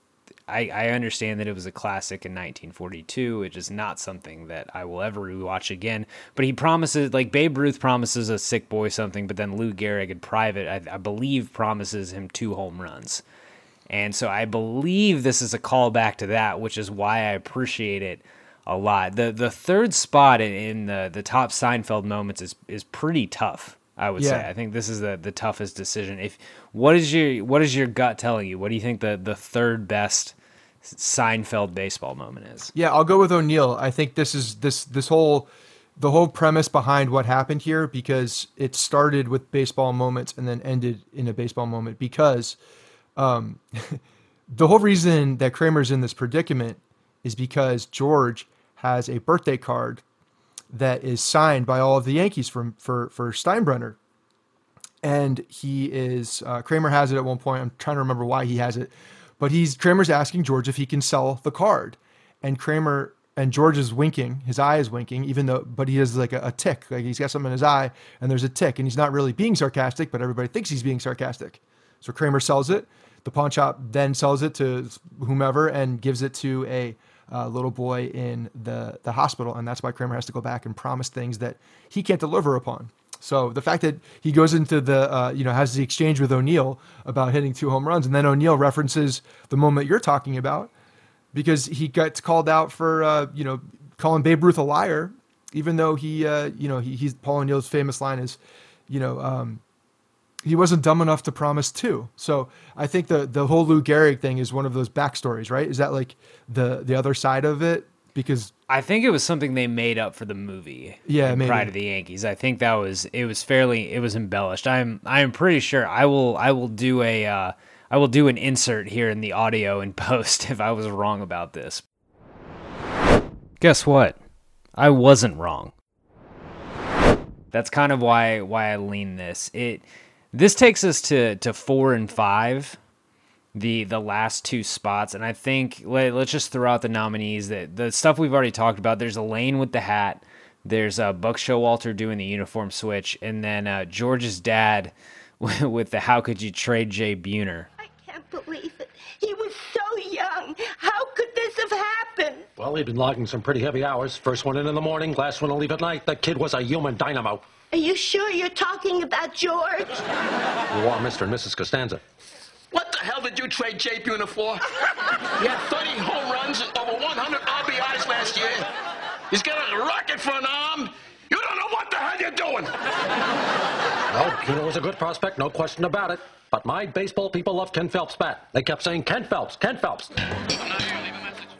I, I understand that it was a classic in 1942. It is not something that I will ever rewatch again. But he promises, like Babe Ruth promises a sick boy something, but then Lou Gehrig in private, I, I believe, promises him two home runs. And so I believe this is a callback to that, which is why I appreciate it a lot. The the third spot in, in the the top Seinfeld moments is is pretty tough. I would say. I think this is the the toughest decision. If what is your what is your gut telling you? What do you think the the third best Seinfeld baseball moment is? Yeah, I'll go with O'Neill. I think this is this this whole the whole premise behind what happened here because it started with baseball moments and then ended in a baseball moment because um, the whole reason that Kramer's in this predicament is because George has a birthday card that is signed by all of the Yankees from for for Steinbrenner. And he is uh, Kramer has it at one point. I'm trying to remember why he has it, but he's Kramer's asking George if he can sell the card, and Kramer and George is winking. His eye is winking, even though, but he has like a, a tick. Like he's got something in his eye, and there's a tick, and he's not really being sarcastic, but everybody thinks he's being sarcastic. So Kramer sells it. The pawn shop then sells it to whomever and gives it to a uh, little boy in the the hospital, and that's why Kramer has to go back and promise things that he can't deliver upon. So the fact that he goes into the uh, you know has the exchange with O'Neill about hitting two home runs, and then O'Neill references the moment you're talking about because he gets called out for uh, you know calling Babe Ruth a liar, even though he uh, you know he, he's Paul O'Neill's famous line is you know um, he wasn't dumb enough to promise two. So I think the the whole Lou Gehrig thing is one of those backstories, right? Is that like the the other side of it? Because I think it was something they made up for the movie. Yeah, maybe. Pride of the Yankees. I think that was it was fairly it was embellished. I'm I'm pretty sure I will I will do a uh, I will do an insert here in the audio and post if I was wrong about this. Guess what? I wasn't wrong. That's kind of why why I lean this. It this takes us to to 4 and 5 the the last two spots and i think let, let's just throw out the nominees that the stuff we've already talked about there's elaine with the hat there's uh, buck showalter doing the uniform switch and then uh, george's dad with the how could you trade jay buhner I can't believe it. He was so young. How could this have happened? Well, he'd been logging some pretty heavy hours. First one in in the morning, last one to leave at night. The kid was a human dynamo. Are you sure you're talking about George? You are Mr. and Mrs. Costanza. What the hell did you trade Jay Buhner for? He had 30 home runs and over 100 RBIs last year. He's got a rocket for an arm. You don't know what the hell you're doing. No, Buhner was a good prospect, no question about it. But my baseball people love Ken Phelps' bat. They kept saying, Ken Phelps, Ken Phelps.